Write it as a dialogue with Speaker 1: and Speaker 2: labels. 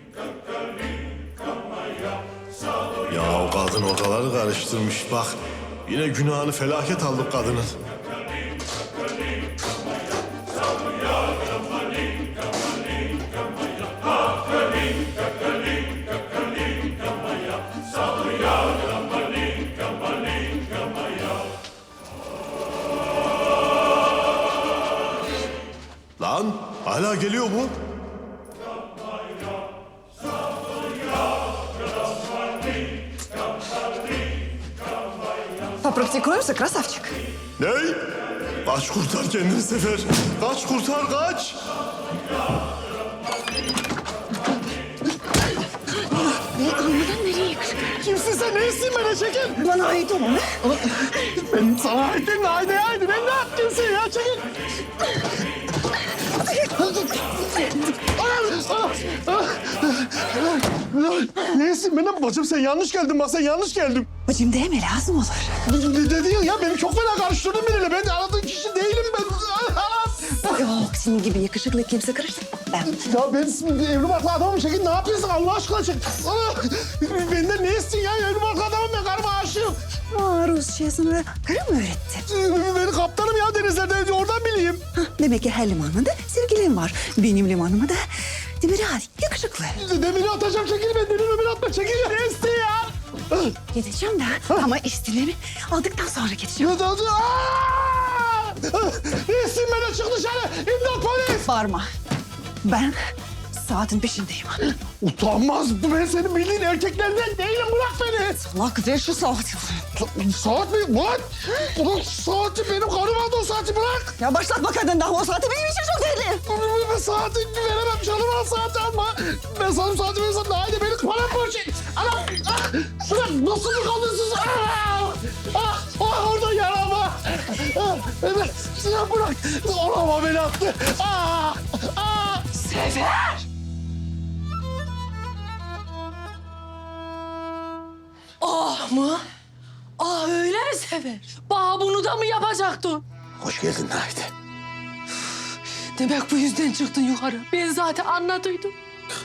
Speaker 1: Ya o kadın ortaları karıştırmış bak. Yine günahını felaket aldık kadının. Hala geliyor bu.
Speaker 2: Попрактикуемся, красавчик.
Speaker 1: Ney? Kaç kurtar kendini Sefer. Kaç kurtar kaç. Ne Almadan nereye Kimsin sen neysin bana şeker?
Speaker 2: Bana ait olan.
Speaker 1: Ben sana aitim de haydi haydi. Ben ne yaptım seni ya çekil. Neysin benim bacım sen yanlış geldin bak sen yanlış geldin.
Speaker 2: Bacım deme lazım olur.
Speaker 1: Ne dediğin ya benim çok fena karıştırdın biriyle. Ben aradığın kişi değilim ben.
Speaker 2: Yok senin gibi yakışıklı kimse karıştı. Ben.
Speaker 1: Ya ben evli barklı adamım Şekil ne yapıyorsun Allah aşkına? Ah, Benden ne istiyorsun ya evli barklı aşığım.
Speaker 2: Aa, Rusçayı sana karı mı öğretti?
Speaker 1: Ben kaptanım ya denizlerde oradan bileyim.
Speaker 2: Hah, demek ki her limanında sevgilin var. Benim limanıma da Demirel yakışıklı.
Speaker 1: Demiri atacağım Şekil ben demiri atma Şekil ne istiyor ya?
Speaker 2: Gideceğim de ama istilemi aldıktan sonra gideceğim.
Speaker 1: Ya! Ne istiyorsun bana çık dışarı İmdat polis.
Speaker 2: Bağırma. Ben saatin peşindeyim.
Speaker 1: Utanmaz ben senin bildiğin erkeklerden değilim bırak beni.
Speaker 2: Salak ver şu saati.
Speaker 1: Saat mi? What? Ulan saati benim karım aldı o saati bırak.
Speaker 2: Ya başlatma kadından o saati benim için çok değerli.
Speaker 1: Ben saati veremem canım al saati alma. Ben sana saati verirsem daha iyi de benim param borç. Anam ah, şuna nasıl bir kadınsız? Ah, ah, ah orada yarama. Ah, evet şuna bırak. Orama beni attı. Ah, ah.
Speaker 3: Sefer! Ah mı? Mi Sefer? Bana bunu da mı yapacaktın?
Speaker 1: Hoş geldin Nahide.
Speaker 3: Demek bu yüzden çıktın yukarı. Ben zaten anladıydım.